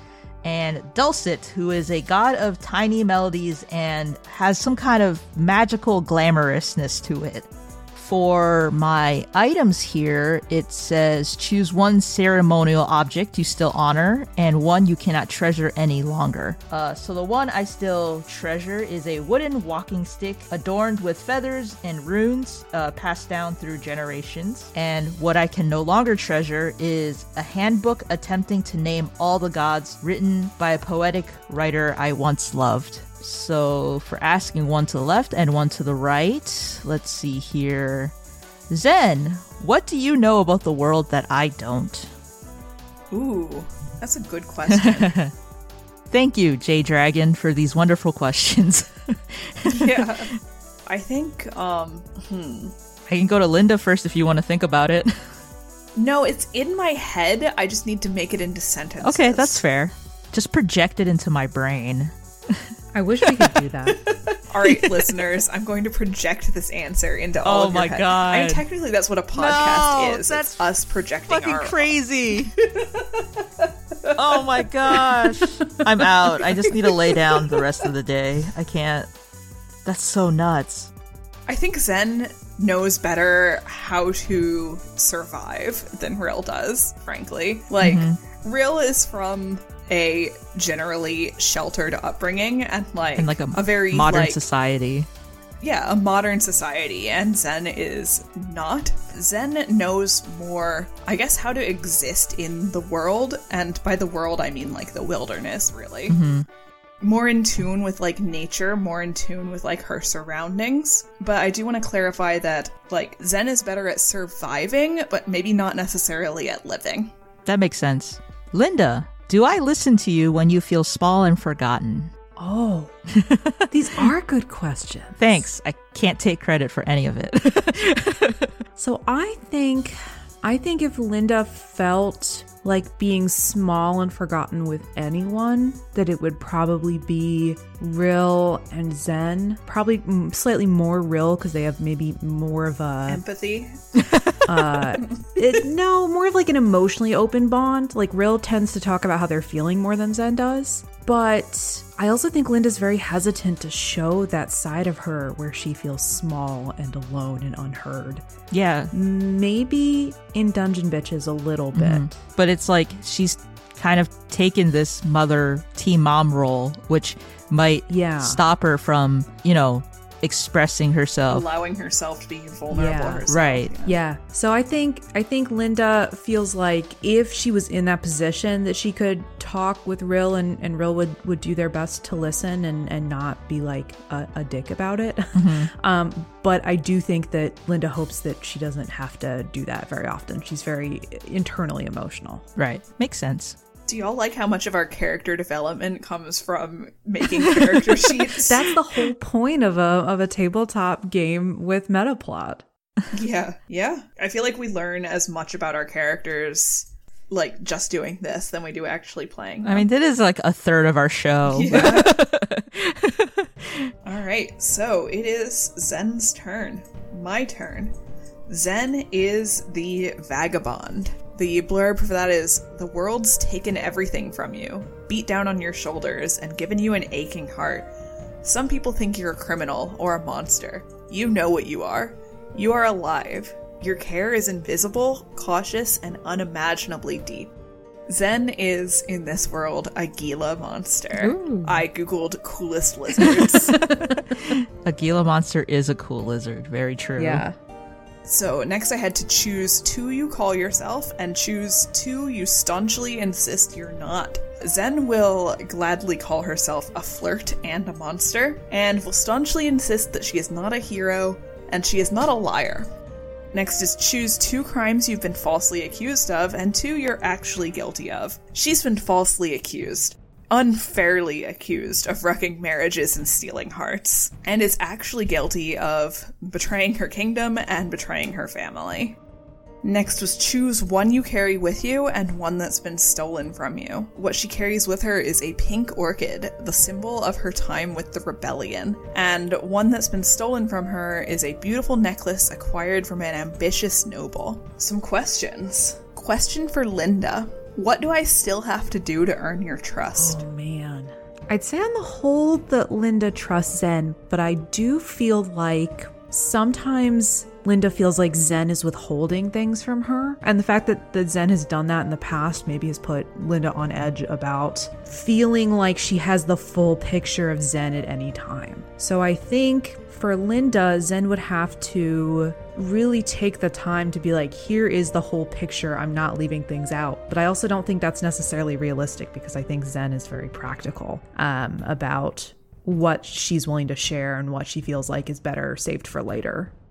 And Dulcet, who is a god of tiny melodies and has some kind of magical glamorousness to it. For my items here, it says choose one ceremonial object you still honor and one you cannot treasure any longer. Uh, so the one I still treasure is a wooden walking stick adorned with feathers and runes uh, passed down through generations. And what I can no longer treasure is a handbook attempting to name all the gods written by a poetic writer I once loved. So, for asking one to the left and one to the right, let's see here. Zen, what do you know about the world that I don't? Ooh, that's a good question. Thank you, Jay Dragon, for these wonderful questions. yeah. I think, um, hmm. I can go to Linda first if you want to think about it. No, it's in my head. I just need to make it into sentences. Okay, that's fair. Just project it into my brain. I wish we could do that. All right, listeners, I'm going to project this answer into all Oh of your my head. God. I mean, technically, that's what a podcast No, is. that's it's us projecting Fucking our crazy. oh my gosh. I'm out. I just need to lay down the rest of the day. I can't. That's so nuts. I think Zen knows better how to survive than Rill does, frankly. Like, Mm-hmm. Rill is from a generally sheltered upbringing and like, In like a, very modern like, society. yeah, a modern society, and Zen is not. Zen knows more, I guess, how to exist in the world, and by the world, I mean like the wilderness, really. Mm-hmm. More in tune with like nature, more in tune with like her surroundings. But I do want to clarify that like Zen is better at surviving, but maybe not necessarily at living. That makes sense. Linda, do I listen to you when you feel small and forgotten? Oh, these are good questions. Thanks. I can't take credit for any of it. So I think I think if Linda felt like being small and forgotten with anyone, that it would probably be Rill and Zen. Probably slightly more Rill because they have maybe more of a Empathy. uh it, no more of like an emotionally open bond like Rill tends to talk about how they're feeling more than zen does but i also think linda's very hesitant to show that side of her where she feels small and alone and unheard yeah. maybe in dungeon bitches a little bit mm-hmm. But it's like she's kind of taken this mother team mom role, which might Yeah. stop her from, you know, expressing herself. Allowing herself to be vulnerable Yeah. herself. Right. yeah. Yeah. So I think I think Linda feels like if she was in that position that she could talk with Rill and, and Rill would, would do their best to listen and, and not be like a, a dick about it. um, but I do think that Linda hopes that she doesn't have to do that very often. She's very internally emotional. Right. Makes sense. Do y'all like how much of our character development comes from making character sheets? That's the whole point of a of a tabletop game with metaplot. yeah, yeah. I feel like we learn as much about our characters like just doing this than we do actually playing. I mean, that is like a third of our show. Yeah. All right, so it is Zen's turn. My turn. Zen is the vagabond. The blurb for that is The world's taken everything from you, beat down on your shoulders, and given you an aching heart. Some people think you're a criminal or a monster. You know what you are. You are alive. Your care is invisible, cautious, and unimaginably deep. Zen is, in this world, a Gila monster. I googled coolest lizards. A Gila monster is a cool lizard. Very true. Yeah. So next I had to choose two you call yourself and choose two you staunchly insist you're not. Zen will gladly call herself a flirt and a monster, and will staunchly insist that she is not a hero and she is not a liar. Next is choose two crimes you've been falsely accused of and two you're actually guilty of. She's been falsely accused, unfairly accused of wrecking marriages and stealing hearts, and is actually guilty of betraying her kingdom and betraying her family. Next was choose one you carry with you and one that's been stolen from you. What she carries with her is a pink orchid, the symbol of her time with the rebellion. And one that's been stolen from her is a beautiful necklace acquired from an ambitious noble. Some questions. Question for Linda What do I still have to do to earn your trust? Oh man. I'd say on the whole that Linda trusts Zen, but I do feel like sometimes Linda feels like Zen is withholding things from her. And the fact that, that Zen has done that in the past maybe has put Linda on edge about feeling like she has the full picture of Zen at any time. So I think for Linda, Zen would have to really take the time to be like, here is the whole picture. I'm not leaving things out. But I also don't think that's necessarily realistic because I think Zen is very practical um, about what she's willing to share and what she feels like is better saved for later.